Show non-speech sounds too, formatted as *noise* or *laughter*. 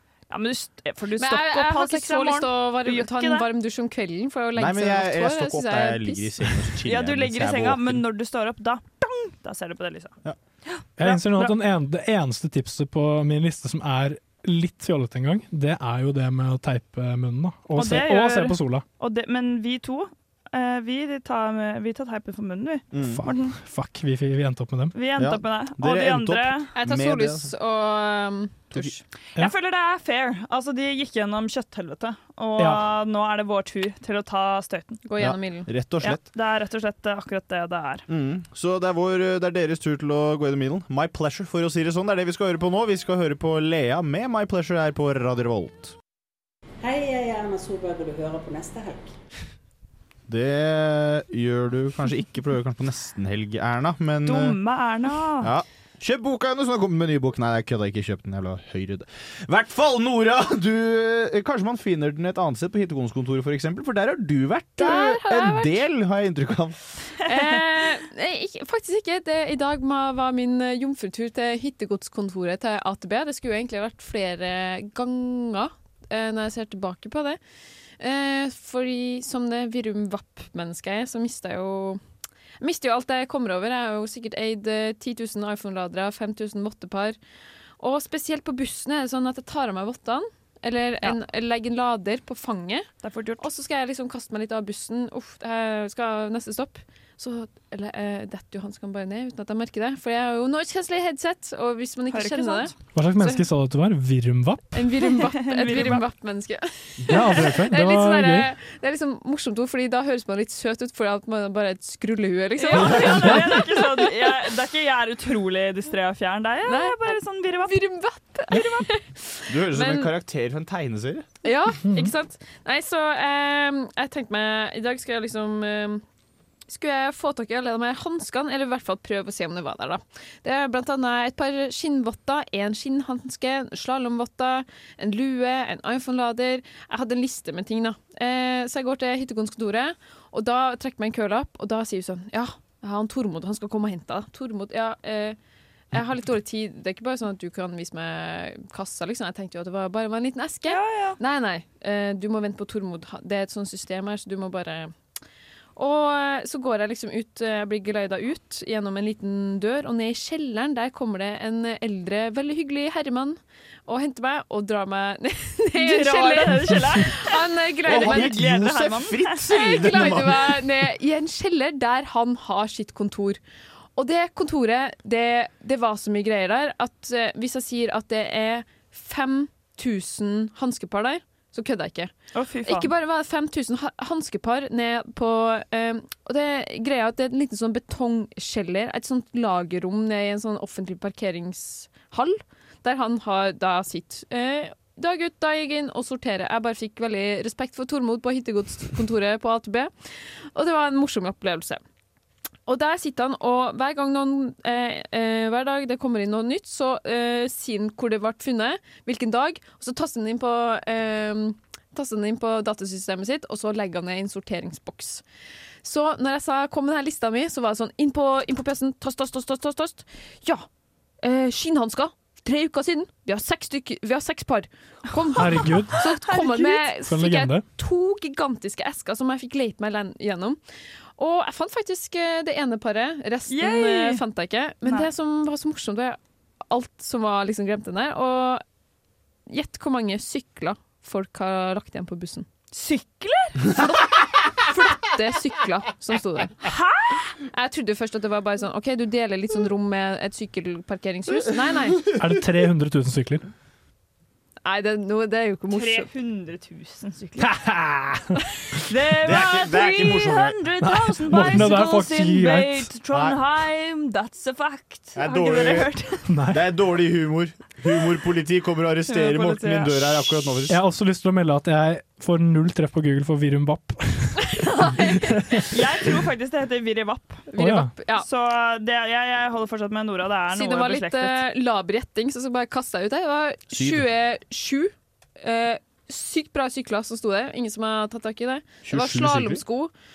Ja, men du, st- eh, for du Men jeg, stopper jeg opp har halv ikke seks så om lyst til å morgenen. Du varme, gjør ta ikke en det. varm dusj om kvelden for å legge Nei, men seg jeg, langt jeg hår. står ikke synes opp, jeg er jeg ligger i piss. senga og så chiller Ja, jeg du mens legger i jeg er senga, våken. men når du står opp, da, dang, da ser du på det lyset. Jeg innser nå at bra. den en, Det eneste tipset på min liste som er litt fjollete en gang, det er jo det med å teipe munnen da. Og, se, det og gjør- se på sola. og det, men vi to, eh, vi tar, med- vi tar teipen for munnen, vi. Mm. Fuck, Morten, fuck vi, vi endte opp med dem. Vi endte opp med det. Og de andre Jeg tar sollys altså. og um, dusj. Jeg føler det er fair. Altså, de gikk gjennom kjøtthelvete, og Ja. nå er det vår tur til å ta støyten. Gå gjennom Ja, ilden. rett og slett. Ja, det er rett og slett eh, akkurat det det er. Mm. Så det er, vår, det er deres tur til å gå gjennom middelen. My pleasure, for å si det sånn. Det er det vi skal høre på nå. Vi skal høre på Lea med My pleasure her på Radio Revolt. Hei, jeg er Erna Solberg, og du hører på neste helg. Det gjør du kanskje ikke, for du gjør kanskje på nesten helg, Erna, Mm. men Dumme Erna! eh, ja. Kjøp boka hennes! Hun har kommet med en ny bok. Nei, jeg kødda ikke. Kjøp den jævla høyredd. I hvert fall, Nora! Du, eh, kanskje man finner den et annet sted, på hittekontoret f.eks., for der har du vært eh, har jeg en vært. del, har jeg inntrykk av. Eh, nei, ikke, faktisk ikke. Det, I dag ma- var min eh, jomfrutur til hittegodskontoret til AtB. Det skulle jo egentlig vært flere ganger eh, når jeg ser tilbake på det. Eh, fordi som det Virum Vapp-mennesket jeg er, så mister jeg jo jeg mister jo alt jeg kommer over. Jeg har jo sikkert eid eh, 10 000 iPhone-ladere, 5000 vottepar. Og spesielt på bussen er det sånn at jeg tar av meg vottene, eller en, legger en lader på fanget. Og så skal jeg liksom kaste meg litt av bussen. Uff, jeg skal neste stopp. så eller, eh, detter jo hanskene bare ned uten at jeg merker det. For jeg har jo noise cancelling headset, og hvis man ikke sånn? Har du ikke sånn? kjenner sant? det Hva slags menneske sa du at du var? Virumvapp? En *laughs* virumvapp, et virumvapp. virumvapp-menneske. Det har jeg aldri hørt før. *laughs* Det er Det litt var sånn gøy. der, det er liksom morsomt ord, Fordi da høres man litt søt ut, fordi at man bare er et skrullehue, liksom. Ja, *laughs* ja, det, er ikke sånn, jeg, det er ikke jeg er utrolig distré og fjern deg. Jeg er bare sånn virvapp. Du høres ut som Men- en karakter fra en tegneserie. *laughs* Ja, ikke sant? Nei, så eh, jeg tenkte meg I dag skal jeg liksom eh, Skulle jeg få tak i alle de her hanskene, eller i hvert fall prøve å se om det var der, da. Det er blant annet et par skinnvotter, en skinnhanske, slalåmvotter, en lue, en iPhone-lader. Jeg hadde en liste med ting, da. Eh, så jeg går til hyttegårdskontoret, og da trekker meg en kølapp, og da sier hun sånn Ja, jeg har han Tormod, han skal komme og hente deg. Tormod, ja. Eh, jeg har litt dårlig tid. Det er ikke bare sånn at du kan vise meg kassa, liksom. Jeg tenkte jo at det var bare var en liten eske. Nei, nei. eh, Du må vente på Tormod. Det er et sånt system her, så du må bare Og eh, så går jeg liksom ut, eh, jeg blir geleida ut gjennom en liten dør, og ned i kjelleren der kommer det en eldre, veldig hyggelig herremann og henter meg og drar meg *laughs* ned i Drar deg ned i kjelleren? Han eh, Og geleider han meg het Josef Herman. Fritzl, Jeg denne geleider mannen. meg ned i en kjeller der han har sitt kontor. Og det kontoret, det, det var så mye greier der at eh, hvis jeg sier at det er 5000 hanskepar der, så kødder jeg ikke. fy faen. ikke bare var det 5000 ha- hanskepar ned på eh, Og det er greia at det er en liten sånn betongkjeller, et sånt lagerrom ned i en sånn offentlig parkeringshall, der han har da sitt. Eh, dag ut, dag inn og sortere. Jeg bare fikk veldig respekt for Tormod på hyttegodskontoret på AtB, og det var en morsom opplevelse. Og der sitter han, og hver gang noen eh, eh, Hver dag det kommer inn noe nytt, så eh, sier han hvor det ble funnet, hvilken dag, og så taster han inn på eh, Taster han inn på datasystemet sitt, og så legger han det i en sorteringsboks. Så når jeg sa 'kom med denne lista mi', så var det sånn inn på, inn på PC-en, tast, tast, tast, tast, tast, tast. Ja. Eh, skinnhansker. Tre uker siden. Vi har seks, stykker- vi har seks par. Kom. Herregud. Så kom jeg med For en fikk jeg legende. to gigantiske esker som jeg fikk lete meg len- gjennom. Og jeg fant faktisk eh, det ene paret. Resten Yay! eh, fant jeg ikke. Men Nei. det som var så morsomt, var alt som var liksom glemt inn der. Og gjett hvor mange sykler folk har lagt igjen på bussen. Sykler?! Flotte sykler som sto der. Hæ?! Jeg trodde først at det var bare sånn OK, du deler litt sånn rom med et sykkelparkeringshus. Nei, nei. Er det 300 000 sykler? Nei, det, nå- det er jo ikke morsomt. 300 000 *laughs* sykler. Det Det er ikke- det er ikke morsomt, nei. 300.000 Nei, Morten, det der er bicycles faktisk in ikke greit. Beit Trondheim, that's a fact. Det er Har ikke dårlig, dere hørt? det er dårlig humor. Humorpoliti kommer og arresterer Morten. Min dør er akkurat nå. faktisk. Jeg har også lyst til å melde at jeg får null treff på Google for virumvapp. Jeg tror faktisk det heter Virrevapp. Virrevapp, ja. Så det, jeg, jeg holder fortsatt med Nora. Det er Siden det noe var litt beslektet. uh, laber gjetting, så skal jeg bare kaste deg ut her. Syv. Det var 27 eh, sykt bra sykler som sto der. Ingen som har tatt tak i det. Det 27 var sykler? slalåmsko.